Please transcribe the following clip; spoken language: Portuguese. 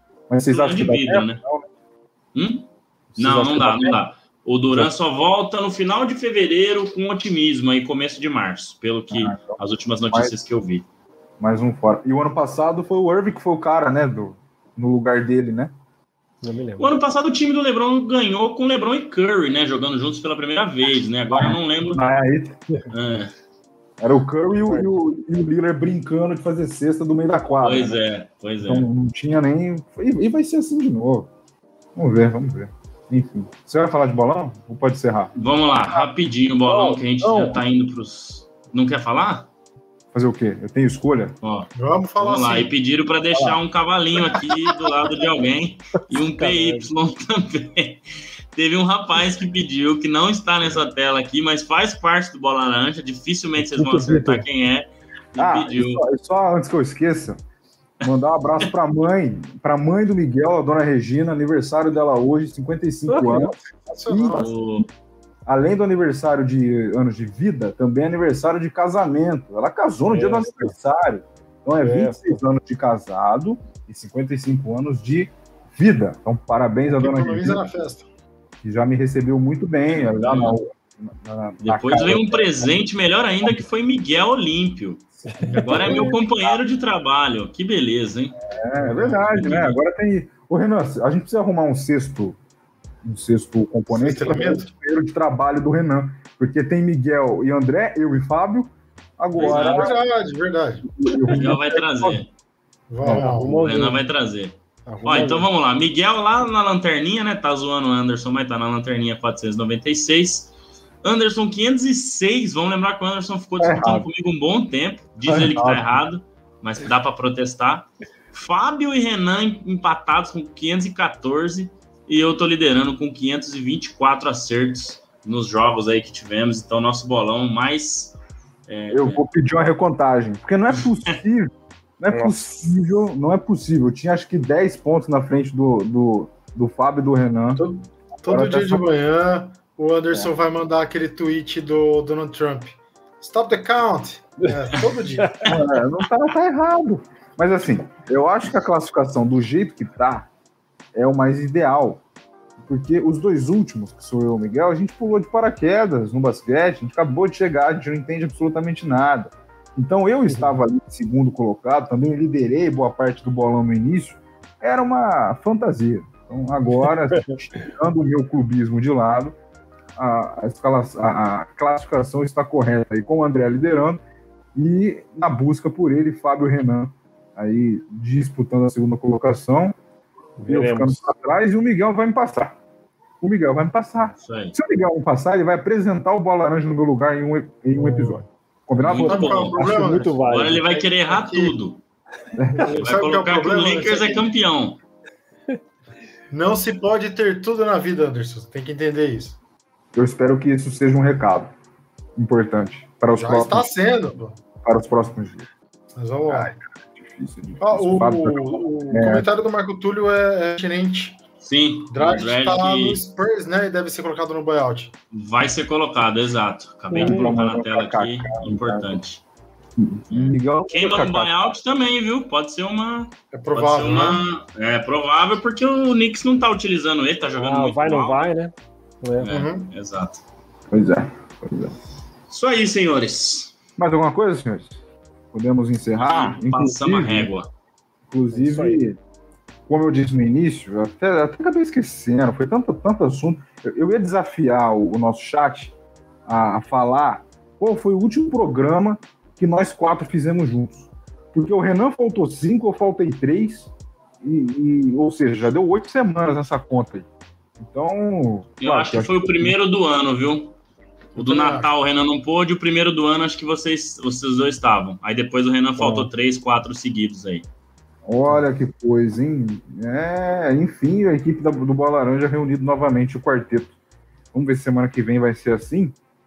Mas vocês acham que vida, né? Hum? Não, não dá, não dá. O Duran só volta no final de fevereiro com otimismo aí, começo de março, pelo que ah, então. as últimas notícias mais, que eu vi. Mais um fora. E o ano passado foi o Irving que foi o cara, né, do, no lugar dele, né? O ano passado o time do LeBron ganhou com LeBron e Curry, né, jogando juntos pela primeira vez, né? Agora eu não lembro. Ah, aí... é. Era o Curry e o, e, o, e o Lillard brincando de fazer cesta do meio da quadra. Pois né? é, pois é. Então, não tinha nem. E vai ser assim de novo. Vamos ver, vamos ver. Enfim. Você vai falar de bolão? Ou pode encerrar? Vamos lá, rapidinho o bolão, não, que a gente não. já tá indo pros. Não quer falar? Fazer o quê? Eu tenho escolha? Ó, vamos falar vamos lá. Assim. E pediram para deixar um cavalinho aqui do lado de alguém e um PY também. Teve um rapaz que pediu, que não está nessa tela aqui, mas faz parte do Bola Laranja. Dificilmente vocês vão acertar quem é. Ah, pediu. Só, só antes que eu esqueça, Mandar um abraço para a mãe, para a mãe do Miguel, a dona Regina, aniversário dela hoje, 55 anos. E, além do aniversário de anos de vida, também é aniversário de casamento. Ela casou no é, dia do aniversário. Então é 26 é, anos de casado e 55 anos de vida. Então, parabéns à dona Regina. Na festa. Que já me recebeu muito bem. Na, na, na Depois veio um presente melhor ainda que foi Miguel Olímpio. Agora é meu companheiro de trabalho. Que beleza, hein? É, é verdade, né? Agora tem Ô, Renan, a gente precisa arrumar um sexto, um sexto componente para o de trabalho do Renan. Porque tem Miguel e André, eu e Fábio. Agora. É verdade, verdade. O Miguel vai trazer. Vai, o Renan vai trazer. Ó, então vamos lá. Miguel lá na lanterninha, né? Tá zoando o Anderson, mas tá na lanterninha 496. Anderson 506. Vamos lembrar que o Anderson ficou tá disputando comigo um bom tempo. Diz tá ele que tá errado, mas dá para protestar. Fábio e Renan empatados com 514 e eu tô liderando com 524 acertos nos jogos aí que tivemos. Então, nosso bolão mais. É, eu vou pedir uma recontagem, porque não é possível. Não é Nossa. possível, não é possível. Eu tinha acho que 10 pontos na frente do, do, do Fábio e do Renan. Todo, todo dia tá de manhã, o Anderson é. vai mandar aquele tweet do Donald Trump. Stop the count. É, todo dia. É, não tá, tá errado. Mas assim, eu acho que a classificação do jeito que tá é o mais ideal. Porque os dois últimos, que sou eu e o Miguel, a gente pulou de paraquedas no basquete, a gente acabou de chegar, a gente não entende absolutamente nada. Então eu estava ali segundo colocado, também liderei boa parte do bolão no início, era uma fantasia. Então agora, tirando o meu clubismo de lado, a, a, a, classificação está correta aí, com o André liderando e na busca por ele, Fábio Renan aí disputando a segunda colocação. Eu ficando para trás e o Miguel vai me passar. O Miguel vai me passar. Se o Miguel me passar, ele vai apresentar o Bola Laranja no meu lugar em um, em um episódio. Combinado? Muito bom. Problema, muito válido. Agora ele vai querer errar tudo. Ele vai colocar que, é o, que o Lakers é campeão. Não se pode ter tudo na vida, Anderson. Tem que entender isso. Eu espero que isso seja um recado importante para os Já próximos. está sendo. Para os próximos dias. Mas vamos lá. Ai, difícil, difícil. Ah, o, o, o é. comentário do Marco Túlio é, é Sim, Dredd está lá no Spurs, né? E deve ser colocado no buyout. Vai ser colocado, exato. Acabei de colocar na tela aqui. Importante. Miguel, Queima no buyout também, viu? Pode ser uma. É provável. Ser uma, né? É provável porque o Knicks não tá utilizando ele, tá jogando ah, muito vai, mal. não vai, né? É. É, uhum. Exato. Pois é, pois é. Isso aí, senhores. Mais alguma coisa, senhores? Podemos encerrar? Passamos a régua. Inclusive, como eu disse no início, até, até acabei esquecendo, foi tanto, tanto assunto. Eu, eu ia desafiar o, o nosso chat a, a, falar qual foi o último programa que nós quatro fizemos juntos. Porque o Renan faltou cinco, eu faltei três, e, e ou seja, já deu oito semanas nessa conta aí. Então. Eu claro, acho que foi o primeiro do ano, viu? O do Natal o Renan não pôde, o primeiro do ano acho que vocês, vocês dois estavam. Aí depois o Renan faltou três, quatro seguidos aí. Olha que coisa, hein? É, enfim, a equipe do Bola Laranja reunido novamente o quarteto. Vamos ver se semana que vem vai ser assim.